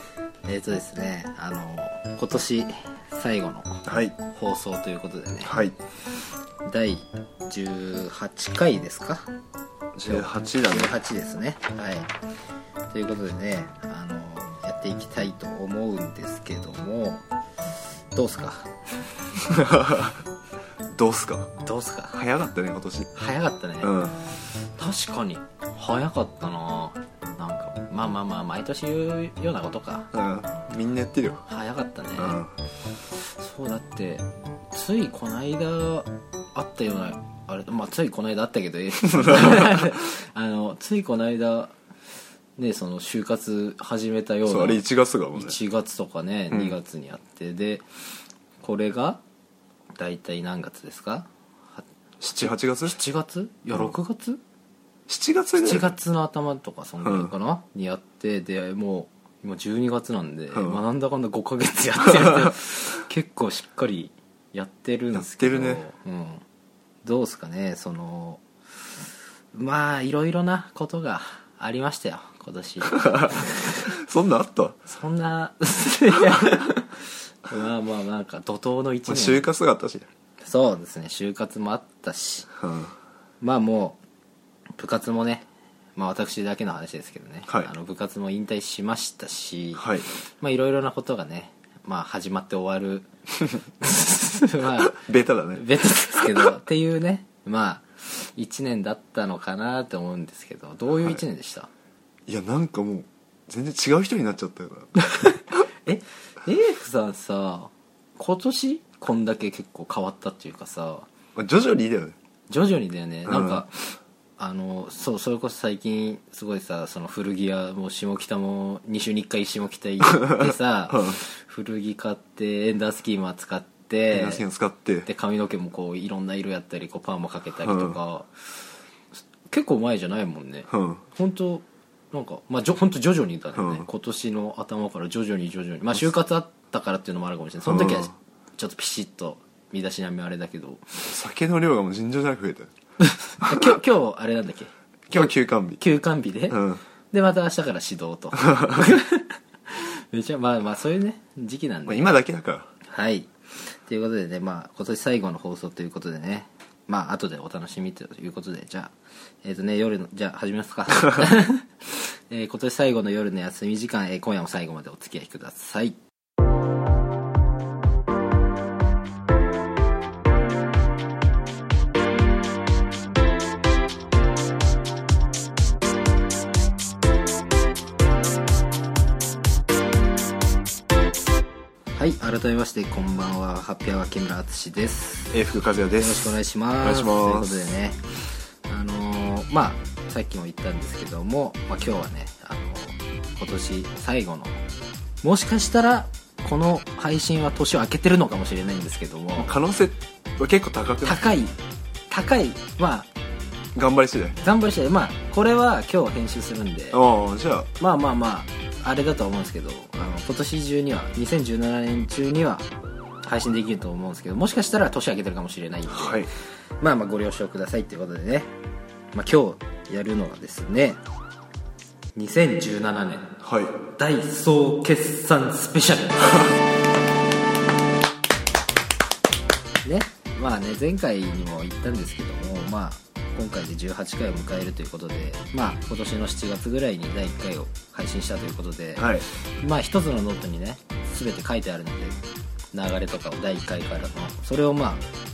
えっ、とですねあの今年最後のはい放送ということでねはい第18回ですか18だね18ですねはいということでねあのやっていきたいと思うんですけどもどうすかどうすかどうすか早かったね今年早かったね、うん確かに早かったななんかまあまあまあ毎年言うようなことかうんみんなやってるよ早かったね、うんそうだってついこの間あったようなあれまあついこの間あったけど あのついこの間ねその就活始めたようそうなあれ1月だもんね1月とかねうん2月にあって、でこれが大体何月ですかは78月7月いや6月、 7月ぐらい7月の頭とかそんぐらいかな、にやってでもう今12月なんで、うんまあなんだかんだ5ヶ月やってる んで結構しっかりやってるんですけどやってるねうん、どうですかねそのまあいろいろなことがありましたよ今 年そんなんあった、まそん なまあまあなんか怒涛のあ、 1就年活があったし、そうですね就活もあったしうん、まあもう部活もね、まあ、私だけの話ですけどね、はいあの部活も引退しましたし、はいまあいろいろなことがね、まあ、始まって終 わるまあベタだね別ですけどっていうねまあ1年だったのかなと思うんですけどどういう1年でした、いやなんかもう全然違う人になっちゃったよ なえエーフさんさ今年こんだけ結構変わったっていうかさまあ徐々にだよね徐々にだよねんなんか、あのそうそれこそ最近すごいさその古着屋もう下北も2週に1回下北行ってさ、 うん古着買ってエンダースキーマー使ってエナスキンを使ってで髪の毛もこういろんな色やったりこうパーマかけたりとか、結構前じゃないもんね、うん本当なんかまあじょ本当徐々にだね、うん今年の頭から徐々に徐々にまあ就活あったからっていうのもあるかもしれないその時はうんちょっとピシッと身だしなみあれだけど酒の量がもう尋常じゃなく増えたよ今日今日あれなんだっけ今日休館日休館日で、うんでまた明日から指導 とめちゃまあまあそういうね時期なんまあ、で、今だけだからはいということでねまあ今年最後の放送ということでねまあ後でお楽しみということでじゃあえっ、とね夜のじゃあ始めます か、 えー今年最後の夜の休み時間、えー今夜も最後までお付き合いくださいはい改めましてこんばんはハッピーアワー木村敦ですえー福和也でよろしくすお願いします。お願いしますということでね、あのーまあ、さっきも言ったんですけども、まあ、今日はね、あのー今年最後の、もしかしたら、この配信は年を明けてるのかもしれないんですけども、可能性は結構高くない高い、高い、まあ、頑張り次第頑張りして、まあ、これは今日編集するんで、ああじゃあまあまあまあ、あれだとは思うんですけど、あの今年中には、2017年中には、配信できると思うんですけど、もしかしたら年明けてるかもしれないんで、はいまあまあご了承くださいということでね、まあ、今日やるのがですね2017年はい大総決算スペシャルねまあね前回にも言ったんですけどもまあ今回で18回を迎えるということでまあ今年の7月ぐらいに第1回を配信したということで、はいまあ一つのノートにね全て書いてあるので流れとかを第1回からのそれをま